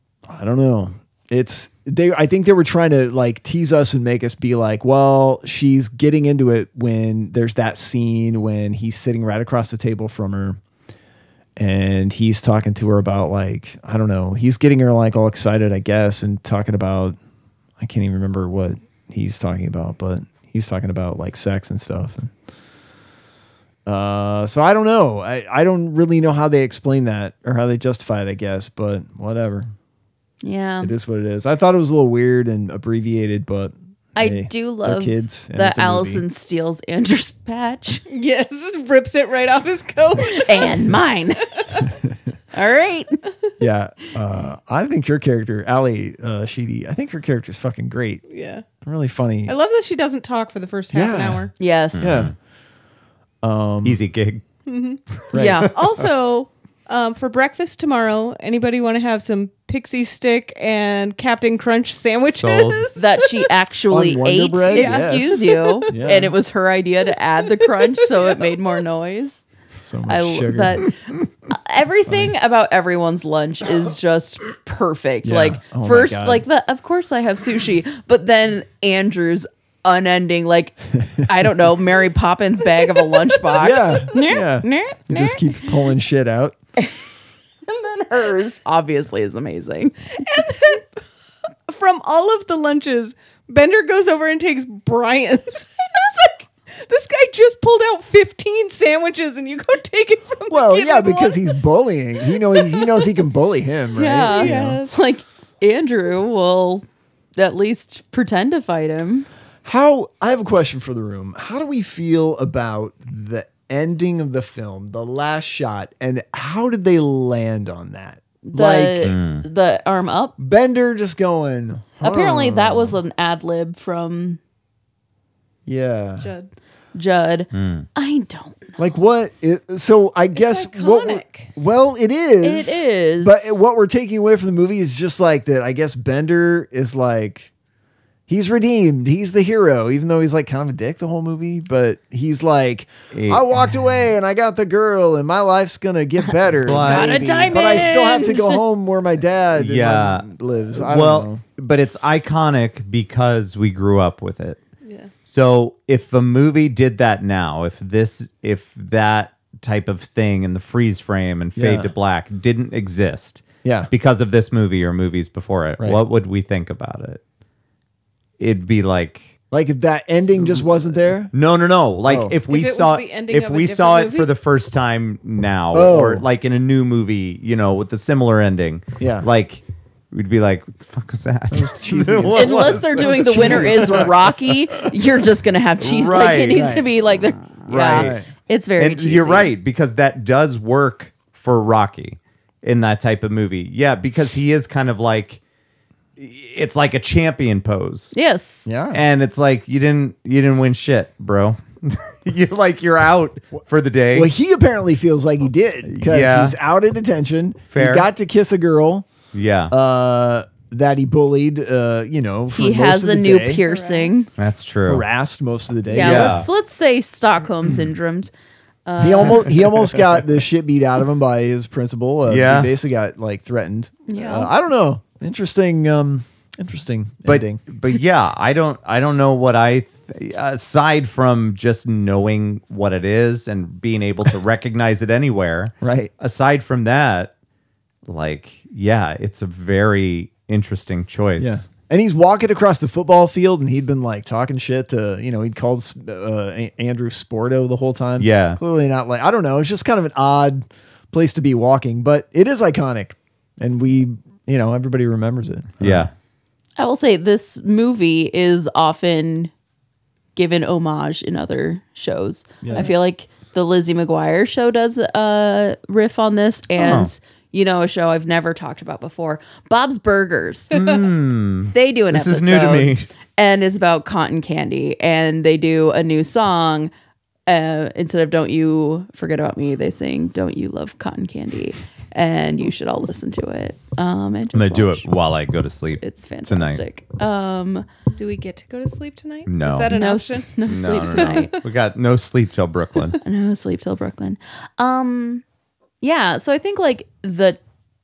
I don't know. It's they. I think they were trying to like tease us and make us be like, well, she's getting into it when there's that scene when he's sitting right across the table from her, and he's talking to her about like I don't know. He's getting her like all excited, I guess, and talking about I can't even remember what he's talking about, but he's talking about like sex and stuff. And, uh, so I don't know. I I don't really know how they explain that or how they justify it. I guess, but whatever. yeah. It is what it is. I thought it was a little weird and abbreviated, but I hey, do they're love kids. and that it's a movie. Allison steals Anders' patch Yes, rips it right off his coat and mine. All right. yeah, uh, I think your character, Allie uh, Sheedy, I think her character is fucking great. Yeah. really funny. I love that she doesn't talk for the first half an Yeah. hour. Yes. Yeah. Um, Easy gig. Mhm. Right. Yeah. also, um, for breakfast tomorrow, anybody want to have some pixie stick and Captain Crunch sandwiches? Sold. that she actually On Wonder ate. Bread? Yes. Excuse you. Yeah. And it was her idea to add the crunch, so it made more noise. So I much l- sugar. that everything about everyone's lunch is just perfect. Yeah. Like Oh my first, God. like the of course I have sushi, but then Andrew's unending like I don't know Mary Poppins bag of a lunchbox. Yeah, Nah, yeah. nah, It just keeps pulling shit out. and hers obviously is amazing. From all of the lunches, Bender goes over and takes Brian's. it's like this guy just pulled out 15 sandwiches and you go take it from Well, the kid yeah, with because one. he's bullying. He knows he knows he can bully him, right? Yeah, You know? like Andrew will at least pretend to fight him. How I have a question for the room. How do we feel about the ending of the film, the last shot, and how did they land on that? The the arm up. Bender just going. Apparently, huh. that was an ad lib from yeah. Judd. Judd. Hmm. I don't. Like what? i- so I guess what? we're- Well, it is. It is. But what we're taking away from the movie is just like that. I guess Bender is like. He's redeemed. He's the hero, even though he's like kind of a dick the whole movie. But he's like, I walked away and I got the girl, and my life's gonna get better. Got a maybe, But I still have to go diamond! home where my dad and yeah my mom lives. I well, don't know. but it's iconic because we grew up with it. Yeah. So if a movie did that now, if this, if that type of thing and the freeze frame and fade Yeah. to black didn't exist, Yeah. because of this movie or movies before it, Right. what would we think about it? It'd be like. Like if that ending just wasn't there. No, no, no. Like Oh. if we If it was saw the ending if of a we different saw it movie? for the first time now, Oh. or like in a new movie, you know, with a similar ending. Yeah. like we'd be like, "What the fuck was that?" cheesy as What Unless was they're that? doing the winner is Rocky, you're just gonna have cheese. like Right. it needs Right. to be like the right? Yeah, it's very. And you're cheesy. right because that does work for Rocky in that type of movie. Yeah, because he is kind of like it's like a champion pose. Yes. and it's like you didn't you didn't win shit, bro. you're like you're out for the day. Well, he apparently feels like he did because Yeah. he's out of detention. Fair. He got to kiss a girl. Yeah. Uh, that he bullied. Uh, you know, for He most has of the a new day. piercing. That's true. Harassed most of the day. Yeah. Let's let's say Stockholm syndrome. Uh, he almost he almost got the shit beat out of him by his principal. Uh, Yeah. he basically got like threatened. Yeah. Uh, I don't know. Interesting. Um, interesting but ending. but yeah, I don't I don't know what I th- aside from just knowing what it is and being able to recognize it anywhere. Right. Aside from that, like yeah, it's a very interesting choice. Yeah. And he's walking across the football field, and he'd been like talking shit to, you know, he'd called uh, A- Andrew Sporto the whole time. Yeah. Clearly not like, I don't know. It's just kind of an odd place to be walking, but it is iconic. And we, you know, everybody remembers it. Yeah. I will say this movie is often given homage in other shows. Yeah. Uh-huh. I feel like the Lizzie McGuire show does a riff on this, and you know, a show I've never talked about before. Bob's Burgers. Mm. they do an This is episode. new to me. And it's about cotton candy. And they do a new song. Uh, instead of Don't You Forget About Me, they sing Don't You Love Cotton Candy. And you should all listen to it. Um, and I'm gonna just do watch. it while I go to sleep. It's Tonight. fantastic. Um, Do we get to go to sleep tonight? No. Is that an No option? s- no No, sleep no, no. tonight. We got no sleep till Brooklyn. no sleep till Brooklyn. Um, yeah. So I think like the